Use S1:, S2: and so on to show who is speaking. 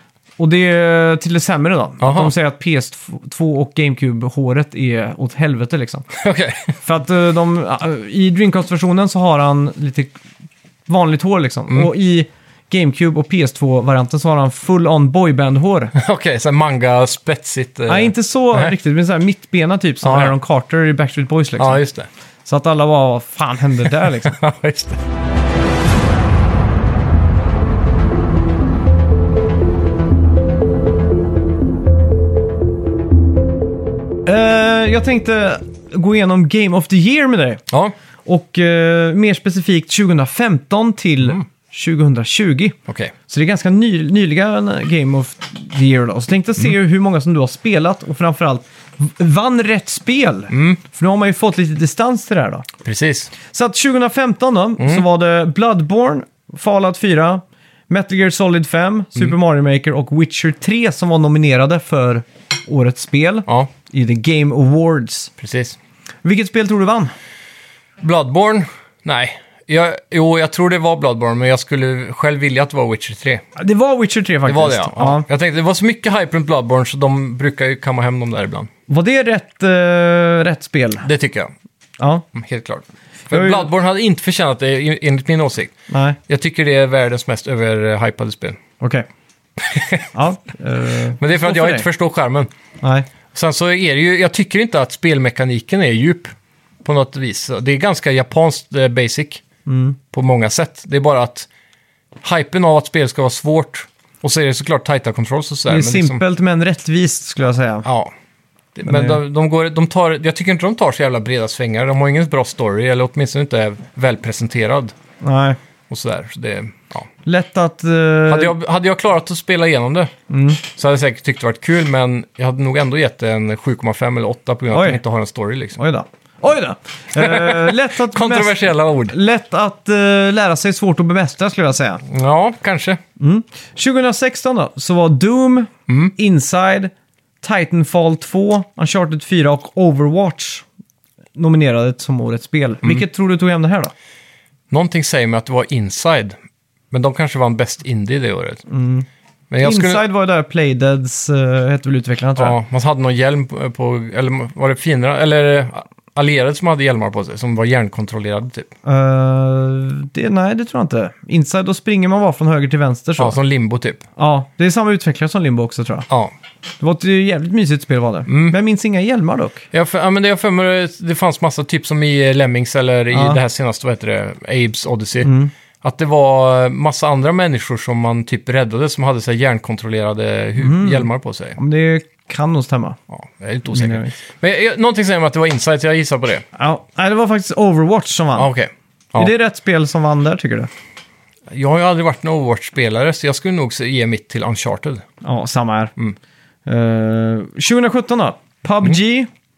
S1: Och det är till det sämre då.
S2: Aha.
S1: De säger att PS2 och GameCube-håret är åt helvete liksom.
S2: Okej.
S1: För att eh, de, eh, i Dreamcast-versionen så har han lite vanligt hår liksom. Och i GameCube och PS2-varianten så har han full-on boyband-hår.
S2: Okej, så här manga spetsigt. eh.
S1: Nej, inte så
S2: Nej.
S1: riktigt, men så här mittbena typ som
S2: Ja, ja.
S1: Aaron Carter i Backstreet Boys liksom.
S2: Ja, just det.
S1: Så att alla var, vad fan hände där liksom?
S2: Ja, just det.
S1: Eh, jag tänkte gå igenom Game of the Year med dig.
S2: Ja,
S1: Och eh, mer specifikt 2015 till
S2: Mm.
S1: 2020.
S2: okej.
S1: Så det är ganska ny, nyliga eh, Game of the Year. Då. Så tänkte jag se
S2: Mm.
S1: hur många som du har spelat och framförallt v- vann rätt spel.
S2: Mm.
S1: För nu har man ju fått lite distans till det här då.
S2: Precis.
S1: Så att 2015 då, så
S2: Mm.
S1: var det Bloodborne, Fallout 4, Metal Gear Solid 5,
S2: Mm.
S1: Super Mario Maker och Witcher 3 som var nominerade för årets spel
S2: Ja,
S1: i The Game Awards.
S2: precis.
S1: Vilket spel tror du vann?
S2: Bloodborne? Nej. Jag, jo, jag tror det var Bloodborne, men jag skulle själv vilja att det var Witcher 3.
S1: Det var Witcher 3
S2: Det
S1: faktiskt.
S2: var det, ja. ja. Jag tänkte, det var så mycket hype runt Bloodborne, så de brukar ju kamma hem dem där ibland.
S1: Var det rätt, eh, rätt spel?
S2: Det tycker jag,
S1: Ja,
S2: Mm, helt klart.
S1: Jag
S2: För
S1: är-
S2: Bloodborne hade inte förtjänat det, i- enligt min åsikt.
S1: nej,
S2: Jag tycker det är världens mest överhypade spel.
S1: okej. ja, eh,
S2: Men det är för
S1: så
S2: att jag
S1: dig.
S2: inte förstår skärmen.
S1: Nej,
S2: Sen så är det ju, jag tycker inte att spelmekaniken är djup på något vis. Det är ganska japanskt eh, basic
S1: Mm.
S2: på många sätt. Det är bara att hypen av att spel ska vara svårt och så är det såklart tajta controls och
S1: det
S2: sådär.
S1: är
S2: men liksom-
S1: simpelt men rättvist skulle jag säga.
S2: ja. Men
S1: det-
S2: de, de, går, de tar, jag tycker inte de tar så jävla breda svängar. De har ingen bra story, eller åtminstone inte välpresenterad.
S1: Nej.
S2: Och sådär. Så det, ja.
S1: Lätt att... eh,
S2: hade, jag, hade jag klarat att spela igenom det
S1: Mm.
S2: så hade jag säkert tyckt det varit kul, men jag hade nog ändå gett det en 7,5 eller 8 på grund av att
S1: Oj.
S2: den inte har en story. Liksom.
S1: Oj då. Oj då! Eh, lätt att... bemäst-
S2: Kontroversiella ord.
S1: Lätt att eh, lära sig, svårt att bemästra skulle jag säga.
S2: Ja, kanske.
S1: 2016 då, så var Doom, Inside, Titanfall 2, Uncharted 4 och Overwatch nominerade som årets spel. Vilket tror du tog hem det här då?
S2: Någonting säger mig att det var Inside, men de kanske vann bäst indie det året. Men
S1: Mm. Inside var ju där Playdeads uh, hette väl utvecklarna tror jag.
S2: Ja, man hade någon hjälm på, på eller var det finare, eller allierade som hade hjälmar på sig, som var hjärnkontrollerade typ.
S1: Eh, det, nej, det tror jag inte. Inside, då springer man bara från höger till vänster så.
S2: Ja,
S1: Ja,
S2: som limbo typ.
S1: det är samma utvecklare som Limbo också tror jag.
S2: Ja.
S1: Det var ett eh, jävligt mysigt spel var det. Men jag minns inga hjälmar dock.
S2: Jag, för, ja, men det jag för mig, det fanns massa typ som i eh, Lemmings eller i
S1: Ja. Mm.
S2: det här senaste, vad heter det, Abe's Odyssey. Att det var massa andra människor som man typ räddade som hade så här hjärnkontrollerade hu-
S1: Mm.
S2: hjälmar på sig.
S1: Ja, Men det kan nog stämma.
S2: Ja, jag är lite
S1: Mina
S2: osäker.
S1: Mm, vet.
S2: Men jag, jag, någonting säger mig att det var Insight, jag gissar på det.
S1: Ja, nej, det var faktiskt Overwatch som vann.
S2: Ja, okej. Ja.
S1: Är det rätt spel som vann där tycker du?
S2: Jag har ju aldrig varit en Overwatch-spelare, så jag skulle nog se- ge mitt till Uncharted.
S1: Ja, samma här.
S2: Mm.
S1: Eh, 2017 då? PubG,